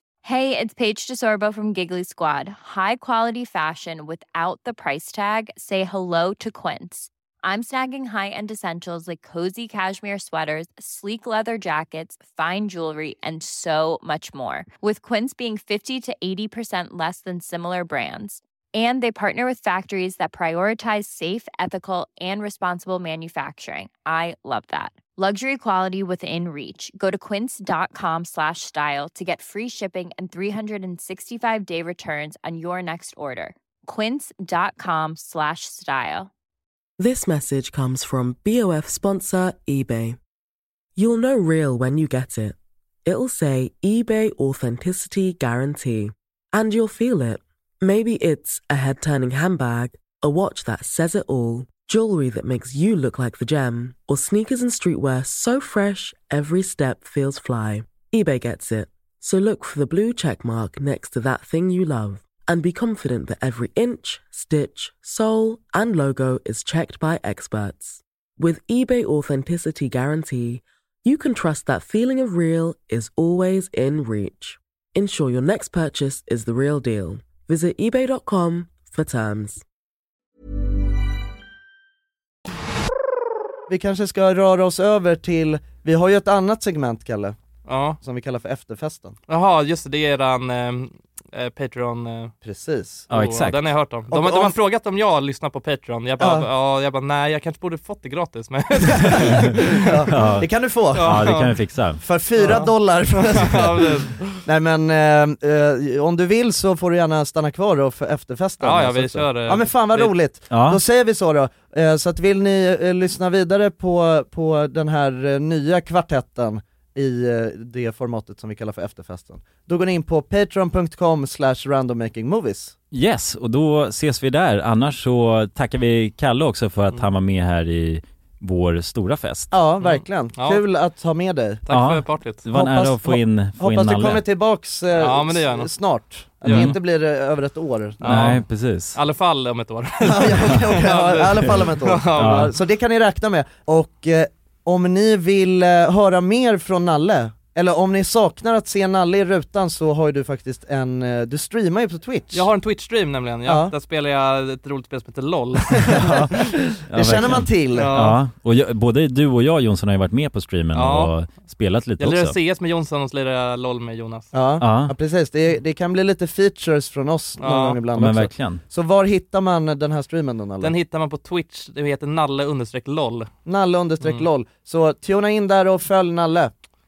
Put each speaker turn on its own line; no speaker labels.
Hey, it's Paige DeSorbo from Giggly Squad. High quality fashion without the price tag. Say hello to Quince. I'm snagging high-end essentials like cozy cashmere sweaters, sleek leather jackets, fine jewelry, and so much more. With Quince being 50 to 80% less than similar brands. And they partner with factories that prioritize safe, ethical, and responsible manufacturing. I love that. Luxury quality within reach. Go to quince.com slash style to get free shipping and 365 day returns on your next order. Quince.com slash style.
This message comes from BOF sponsor eBay. You'll know real when you get it. It'll say eBay Authenticity Guarantee. And you'll feel it. Maybe it's a head turning handbag, a watch that says it all, jewelry that makes you look like the gem, or sneakers and streetwear so fresh every step feels fly. eBay gets it. So look for the blue check mark next to that thing you love and be confident that every inch, stitch, sole, and logo is checked by experts. With eBay Authenticity Guarantee, you can trust that feeling of real is always in reach. Ensure your next purchase is the real deal. Visit eBay.com for terms.
Vi kanske ska röra oss över till, vi har ju ett annat segment Kalle,
Ja.
som vi kallar för efterfesten.
Jaha, just det, det är eran eh, eh, Patreon... Eh.
Precis.
Ja, exakt.
Den har jag hört om. De,
Och
de har
om-
frågat om jag lyssnar på Patreon, jag bara,
Ja.
ja. jag bara nej, jag kanske borde fått det gratis men...
Ja, det kan du få.
Ja, det kan vi fixa.
För fyra
Ja.
dollar.
Ja, precis.
Nej men, eh, eh, om du vill så får du gärna stanna kvar och för efterfesten.
Ja, ja,
Alltså,
vi
så.
kör, eh,
Ja men fan vad
vi-
roligt.
Ja.
Då säger vi så då. Eh, så att vill ni eh, lyssna vidare på, på den här eh, nya kvartetten i eh, det formatet som vi kallar för efterfesten, då går ni in på patreon.com slash randommakingmovies.
Yes, och då ses vi där. Annars så tackar vi Kalle också för
Mm.
att han var med här i vår stora fest.
Ja, verkligen.
Mm. Ja.
Kul att ha med dig.
Tack för partyt.
Det var en ära att få in, få in
Hoppas du
Nalle. Mm.
kommer tillbaks eh,
Ja, men det gör jag
s-
nog.
snart. Att
Gör
det
jag.
inte blir eh, över ett år.
Nej, precis.
I alla fall om ett år.
Okej, ja, I alla fall om ett år.
Ja.
Så det kan ni räkna med. Och eh, om ni vill eh, höra mer från Nalle Eller om ni saknar att se Nalle i rutan så har ju du faktiskt en, eh, du streamar ju på Twitch.
Jag har en Twitch-stream nämligen, ja,
Ja.
där spelar jag ett roligt spel som heter LOL.
Ja, verkligen. Ja, och jag, både du och jag Jonsson har ju varit med på streamen
Ja.
och spelat lite
Jag lirar
också.
CS med Jonsson och så lirar jag LOL med Jonas.
Ja,
Ja.
ja. precis, det, det kan bli lite features från oss någon
Ja.
gång ibland
Men
också.
verkligen.
Så var hittar man den här streamen då Nalle?
Den hittar man på Twitch, det heter nalle understreck LOL.
Nalle understreck
Mm.
LOL, så tuna in där och följ Nalle.